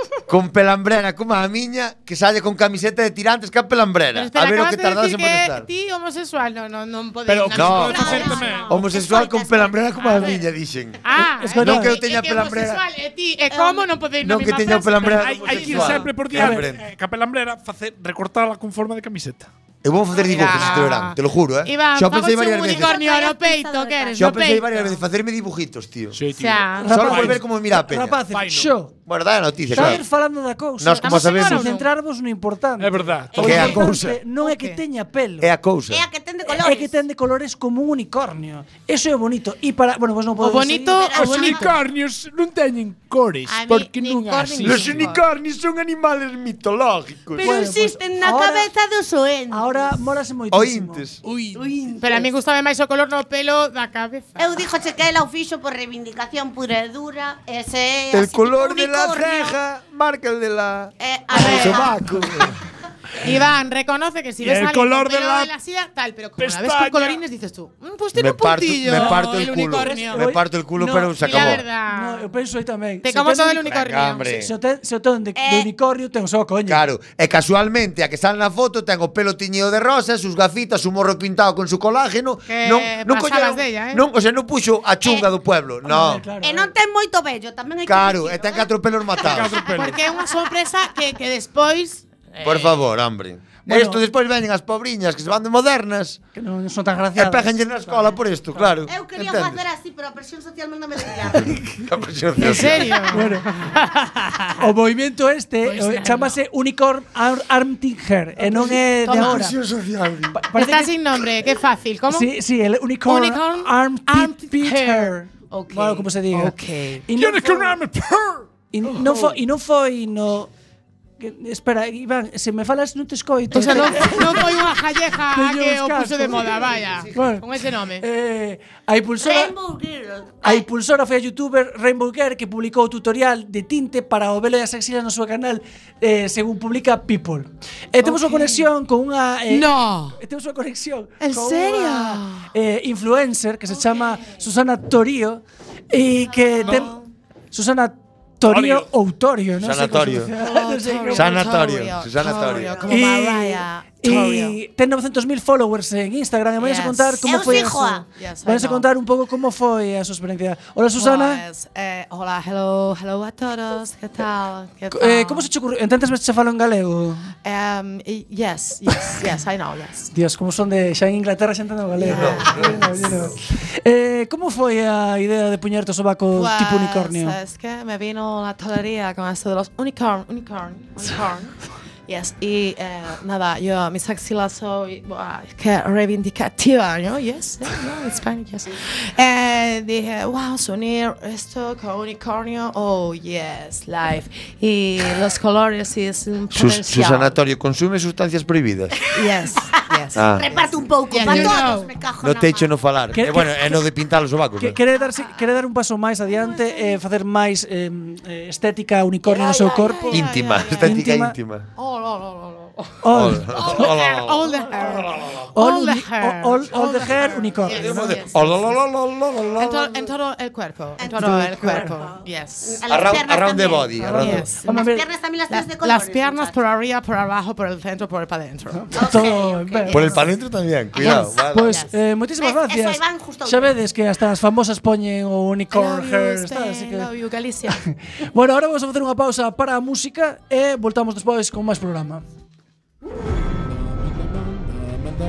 con pelambrera como a miña que sale con camiseta de tirantes que a Pero pelambrera. espera, a ver o acabas que de tardas en decir que contestar. ti homosexual, no, no, no podéis. Pero no, que se No. pode facer tamén. Homosexual con pelambrera como a miña, dixen. Ah, Es que non que eu é teña é pelambrera. homosexual, é ti, é como non podeis Non na que mesma teña frase. pelambrera. Hai, hai que ir Homosexual. sempre por diante. Sempre. Eh, capelambrera, facer, recortala con forma de camiseta. Eu vou facer dibujos Mira. este verán, te lo juro, eh. Iván, Xa o fago un pensei varias veces. unicornio veces. no peito, que eres, Pues no Xa o pensei peito. varias veces facerme dibujitos, tío. Sí, O sea, Só Rapaz. por ver como mira a peña. Rapaces, Faino. xo, Bueno, dá a noticia, estar claro. falando da cousa. Nós Estamos como en sabemos, hora ou non? Centrarvos no importante. É verdad. O Que é a cousa. importante non é que Ok. teña pelo. é a cousa. É a que ten de É colores. que ten de colores como un unicornio. Eso é o bonito. E para, bueno, vos o non podedes bonito, o seguir. Os bonito. unicornios non teñen cores, A mí, porque non unicornio así. Los unicornios son animales mitológicos. Pero Bueno, existen pues na ahora- cabeza dos oentes. Ahora molase moitísimo. Ointes. Ui, Pero a mí gustaba máis o color no pelo da cabeza. Eu dixo que ela o fixo por reivindicación pura e dura. Ese El color de la ceja marca el de la. Eh, a del ver, sobaco. Iván, reconoce que si Y ves el a alguien color con de pelo la de la silla, tal, pero como la ves pestaña. con colorines dices tú, "Mm, pues tiene me, un parto, puntillo. me parto el, culo. unicornio. Me parto el culo, No, pero se Y la acabó. verdad. No, eu penso aí tamén. te Se como ten todo de- el unicornio. Venga, hombre. Se, se o ten, se o ten de, de Eh. unicornio ten só coño. Claro, e casualmente a que sale na foto ten o pelo tiñido de rosa, sus gafitas, su morro pintado con su colágeno, Que non non pasabas della, colleron, eh. non, o sea, non puxo a chunga do pueblo, no. Hombre, claro. E eh. non ten moito vello, tamén hai que Claro, e dicilo, ten eh. catro pelos matados. Porque é unha sorpresa que, que despois Por favor, hombre. Bueno. Isto despois veñen as pobriñas que se van de modernas Que non son e tan graciados. pégenlle na escola por isto, claro. Eu quería facer así, pero a presión social non me deixa. En serio. Bueno. o movimento este Pois o- Pues nada. chamase Unicorn Ar Armting Hair e non é de agora. social. Pa- Está Parece que sin nombre, qué fácil. ¿Cómo? Sí, sí, el Unicorn, Unicorn Armpit, Armpit Hair. Hair. Ok. Bueno, como se diga. Ok. Oh. E non Unicorn foi- Armor. E non foi, e non foi no que- Espera, Iván, se me falas no te escoito. O sea, non, non foi unha jalleja a Teño que os o puso Ah, cascos. de moda, vaya. Bueno. Con ese nome. Eh, a impulsora A impulsora foi a youtuber Rainbow Girl que publicou o tutorial de tinte para o velo e as axilas no seu canal eh, según publica People. E temos unha conexión con Ah, unha eh, No. e Temos unha conexión En con serio? unha, eh, influencer que se chama Susana Torío e que ten Susana Torío ou Torio, non sei como se Sanatorio. pronuncia. Non sei como- Sanatorio. Sanatorio. Como Mariah. Y ten 900.000 followers en Instagram. E vamos a Yes. contar Eu como foi a fijo. ah. súa. Yes, I Vamos a know. contar un pouco como foi a súa experiencia. Hola Susana. Pues, eh, hola, hello, hello a todos. ¿Qué tal? ¿Qué tal? Eh, como se che ocurriu? En tantas veces se falo en galego. Um, y- yes, yes, yes, I know, yes. Dios, como son de xa en Inglaterra xente no galego. You know, you know. Eh, como foi a idea de puñerte o sobaco Pues, eh, tipo unicornio? Es que me vino la tolería con esto de los unicorn, unicorn, unicorn. Yes, y eh, nada, yo mis axilas soy buah, es que reivindicativa, ¿no? Yes, eh, no, it's fine, yes. Eh, dije, wow, unir esto con unicornio, oh yes, life. Y los colores y es un Su, potencial. su sanatorio consume sustancias prohibidas. Yes, yes. Ah. Reparto un pouco Yeah, para you todos, know. me cajo No na te man. echo no falar. Que- E bueno, que- é no de pintar os sobacos. Que, non? quere, darse, quere dar un paso máis adiante e eh, facer máis eh, eh, estética unicornio no seu corpo? Íntima, Ay, ay, ay. estética Íntima. íntima. Oh, no, no, no, no. All, All the hair. all, uni- all, all the hair unicornio. Yes, ¿no? yes. Oh, lo, lo, lo, lo, lo, lo, lo. En, to- en todo el cuerpo. En todo el cuerpo. Yes. A las Around, piernas around también. the body. around the- Yes. Vamos a Las ver. piernas también las Las, tienes de colores. las piernas por muchacho. arriba, por abajo, por el centro, por el para adentro. Todo ok. ben. Por el palentro también, cuidado. vale. Pois, eh, moitísimas Ves, eso gracias. aí van justo Xa vedes que hasta as famosas poñen o unicorn hair, este, tal, así que... Love you, Galicia. Bueno, ahora vamos a facer unha pausa para a música e voltamos despois con máis programa.